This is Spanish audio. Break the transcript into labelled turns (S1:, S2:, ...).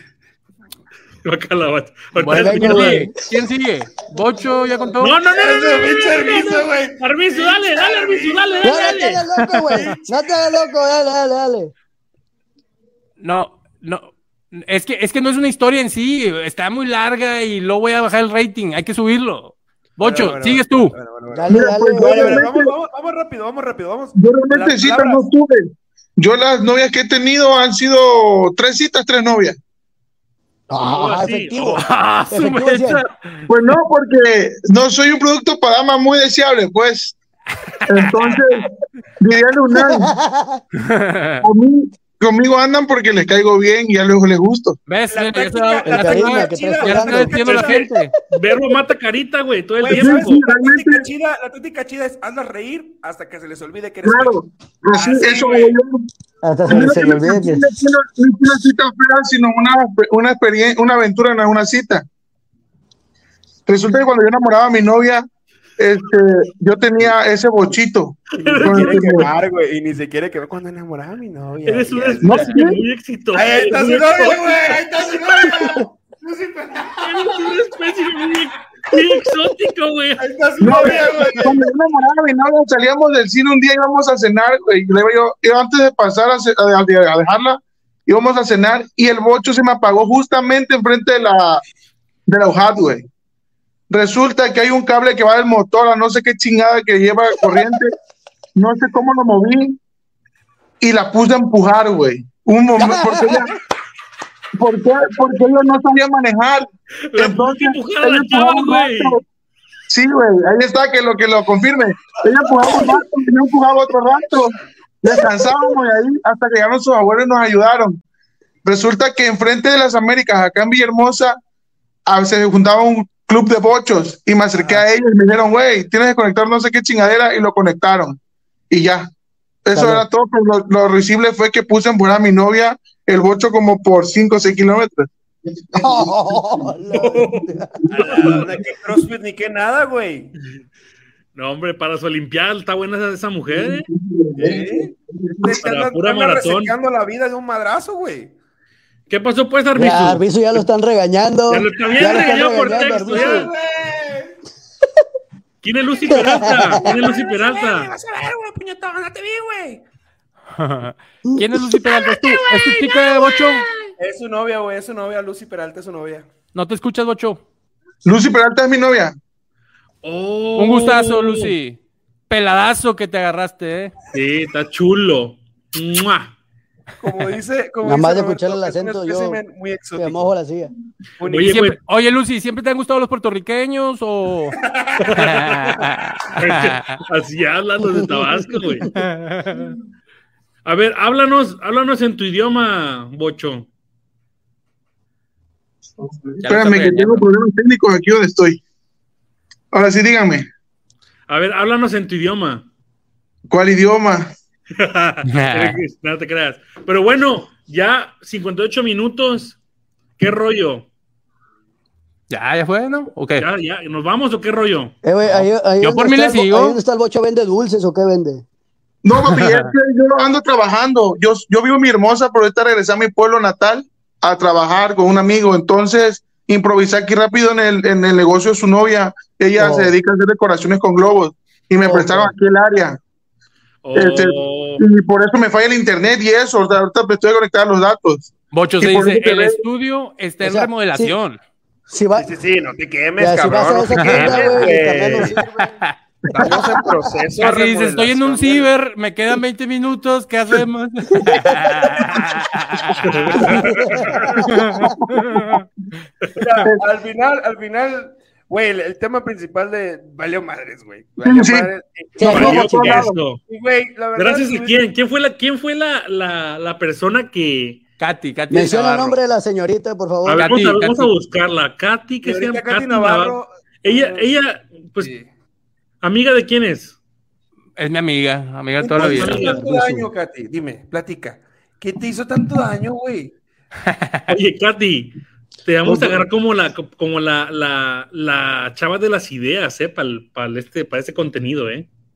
S1: Va a calabaza.
S2: Bueno,
S1: Ahorita
S3: venga,
S2: ¿quién,
S1: escucho-
S3: güey.
S2: sigue? ¿Quién sigue? ¿Bocho ya contó?
S1: No, no, no, no,
S4: Ese
S1: no, no,
S4: pinche
S1: no, no, no,
S4: Arbizu, güey.
S1: no. Arbizu, dale, dale, Arbizu, dale,
S3: No, no
S1: dale,
S3: te hagas
S1: dale.
S3: loco, güey. No te hagas loco, dale, dale, dale.
S2: No, no. Es que, es que no es una historia en sí, está muy larga y luego voy a bajar el rating, hay que subirlo. Bocho,
S4: Bueno, bueno,
S2: sigues
S4: bueno,
S2: tú.
S4: bueno, bueno, bueno.
S3: Dale, dale.
S5: pues,
S4: Vale,
S5: vale,
S4: vale,
S5: vale.
S4: vamos,
S3: güey.
S4: vamos, vamos rápido, vamos rápido, vamos.
S5: Yo realmente
S4: Las
S5: citas
S4: palabras.
S5: no tuve. Yo las novias que he tenido han sido tres citas, tres novias.
S3: Ah,
S1: así,
S3: efectivo.
S2: ¡Ah, su
S3: Efectivo, sí.
S2: mecha!
S5: Pues no, porque no soy un producto para damas muy deseable, pues. Entonces, diría Lunar, conmigo, conmigo andan porque les caigo bien y a luego les gusto.
S2: ¿Ves?
S4: La
S2: Mira, ya se
S4: táctica-
S2: va-
S4: la
S2: ya se va-
S4: táctica
S3: carisma que
S4: chida,
S3: traes
S2: ya
S4: la
S2: se está
S3: colgando.
S4: táctica
S2: diciendo la
S4: chida.
S2: gente.
S1: Verbo mata carita, güey, todo el
S4: Güey,
S1: tiempo.
S4: ¿sabes?
S5: Sí, sí,
S4: La táctica
S5: realmente.
S4: chida, la táctica chida es hazlas reír hasta que se les olvide que eres
S5: Claro, así,
S4: Ah, sí,
S5: eso
S4: güey.
S5: hago yo.
S3: Hasta
S5: A mí
S3: se,
S5: lo
S3: se
S5: que
S3: me
S5: me
S3: olvida que.
S5: fascina es que No no es una cita fea, sino una, una, experien- una aventura en una cita. Resulta que cuando yo enamoraba a mi novia, este, yo tenía ese bochito.
S4: Ni se quiere quemar, güey. Y ni se quiere quemar. Cuando enamoraba a mi novia.
S1: Eres un
S4: ya-
S5: No,
S1: desgraciado
S5: ¿qué?
S1: muy exitoso.
S4: Ahí está su
S1: Eres
S4: novia, güey. Ahí está su novia. No se-
S1: una especie muy, muy exótico, güey.
S4: Ahí está su
S5: No,
S4: novia, güey.
S5: cuando yo enamoraba a mi novia, salíamos del cine un día y íbamos a cenar. güey, y luego yo, yo antes de pasar a, ce- a- a- a dejarla, íbamos a cenar y el bocho se me apagó justamente enfrente de la, de la hojat, güey. Resulta que hay un cable que va del motor a no sé qué chingada que lleva corriente. No sé cómo lo moví y la puse a empujar, güey. Un momento, porque ella, porque, porque ella no sabía manejar.
S1: La puta empujar a la
S5: ella
S1: chava,
S5: empujaba un
S1: güey.
S5: rato. Sí, güey, ahí está, que lo que lo confirme. Ella empujaba un rato, yo empujaba otro rato. Descansábamos y ahí hasta que llegaron sus abuelos y nos ayudaron. Resulta que enfrente de las Américas, acá en Villahermosa, a- se juntaba un club de bochos y me acerqué
S2: Ah.
S5: a ellos y me dijeron, güey, tienes que conectar no sé qué chingadera y lo conectaron. Y ya. Eso
S3: Claro.
S5: era todo, pero lo, lo risible fue que puse en buena a mi novia el bocho como por 5 o 6 kilómetros.
S3: Oh, la-
S1: Ah,
S4: No, qué crossfit ni qué nada, güey.
S1: No, hombre, para su olimpiada está buena esa, esa mujer, ¿eh?
S4: ¿Eh? Te
S1: Para
S4: andan-
S1: pura
S4: andan
S1: maratón.
S4: reseteando la vida de un madrazo, güey.
S1: ¿Qué pasó, pues, Arbizu?
S3: Ya, Arbizu ya lo están regañando.
S1: Ya lo está bien regañado por
S4: Sí,
S1: texto, ya.
S3: Arbizu.
S4: güey.
S1: ¿Quién es Lucy Peralta? ¿Quién es Lucy Peralta?
S4: a ver, güey, puñetón, no te vi, güey.
S2: ¿Quién es Lucy Peralta? ¿Es tú? ¿Es tu chica de Bocho?
S4: Es su novia, güey, es su novia, Lucy Peralta es su novia.
S2: No te escuchas, Bocho.
S5: Lucy Peralta es mi novia.
S1: Oh.
S2: Un gustazo, Lucy. Peladazo que te agarraste, ¿eh?
S1: Sí, está chulo. ¡Mua!
S4: Como dice, como
S3: Nada
S4: dice
S3: más de
S4: Roberto, es
S3: escuchar el
S4: un
S3: acento, yo
S4: espécimen muy
S3: Me
S4: exótico.
S3: mojo la silla.
S4: Único.
S1: Oye,
S2: Siempre- oye, Lucy, ¿siempre te han gustado los puertorriqueños o...?
S1: Así hablan los de Tabasco, güey. A ver, háblanos, háblanos en tu idioma, Bocho.
S2: Ya lo
S5: Espérame,
S2: están
S5: que tengo
S2: regañando.
S5: problemas técnicos aquí donde estoy. Ahora sí, díganme,
S1: A ver, háblanos en tu idioma.
S5: ¿cuál idioma?
S1: no te creas. Pero bueno, ya 58 minutos. ¿Qué rollo?
S2: Ya, ya fue, ¿no? Ok.
S1: ¿Ya, ya? ¿Nos vamos o qué rollo?
S3: Eh, güey, ahí, ahí
S2: Yo
S3: donde
S2: por mí
S3: está el
S2: le
S3: bo-
S2: sigo.
S3: ahí donde está el bocho vende dulces o qué vende?
S5: No, papi, es que yo ando trabajando. Yo, yo vivo en mi hermosa, pero ahorita regresé a mi pueblo natal a trabajar con un amigo. Entonces, improvisé aquí rápido en el, en el negocio de su novia. Ella
S3: Oh.
S5: se dedica a hacer decoraciones con globos y me
S3: Oh,
S5: prestaron
S3: no.
S5: aquí el área.
S1: O- Oh,
S5: Este- Y por eso me falla el internet y eso. O sea, ahorita me estoy a conectar los datos.
S2: Bocho
S5: Sí,
S2: se
S5: por
S2: dice,
S5: eso te
S2: el
S5: ves".
S2: estudio está
S3: O
S2: en
S3: sea,
S2: remodelación.
S3: Si va,
S4: Sí, sí, sí, no te quemes,
S3: ya, si vas a
S4: cabrón. no te
S3: esa tienda,
S4: quemes,
S3: güey, el
S4: güey.
S3: internet no sirve.
S4: Estamos en proceso. de
S2: Casi dice, estoy en un
S4: remodelación.
S2: ciber, me quedan 20 minutos, ¿qué hacemos?
S4: Mira, al final, al final, güey, el, el tema principal de valió madres, güey.
S5: Sí,
S4: Valió
S5: sí.
S4: madres.
S3: Sí,
S5: Valió
S3: no,
S5: por
S3: chingada.
S5: lado.
S1: Eso.
S4: Y, güey, la verdad,
S1: Gracias a
S4: tuviste-
S1: quién. ¿Quién fue la, quién fue la, la, la persona que.
S2: Katy, Katy.
S3: Menciona el
S2: Navarro.
S3: nombre de la señorita, por favor.
S1: A ver,
S2: Oh, Katy,
S1: vamos, a, vamos a
S2: Katy.
S1: buscarla. Katy, que se
S4: Señorita
S1: llama
S4: Katy
S1: Katy
S4: Navarro. mm,
S1: Navarro. Ella, ella, pues,
S4: Sí.
S1: amiga de quién es?
S2: Es mi amiga, amiga de toda la
S4: ¿Qué
S2: vida.
S4: te hizo tanto daño, Katy? Dime, platica. ¿Qué te hizo tanto daño, güey?
S1: Oye, Katy, te vamos a agarrar como la, como la, la, la chava de las ideas, ¿eh? Para este, para este contenido, ¿eh?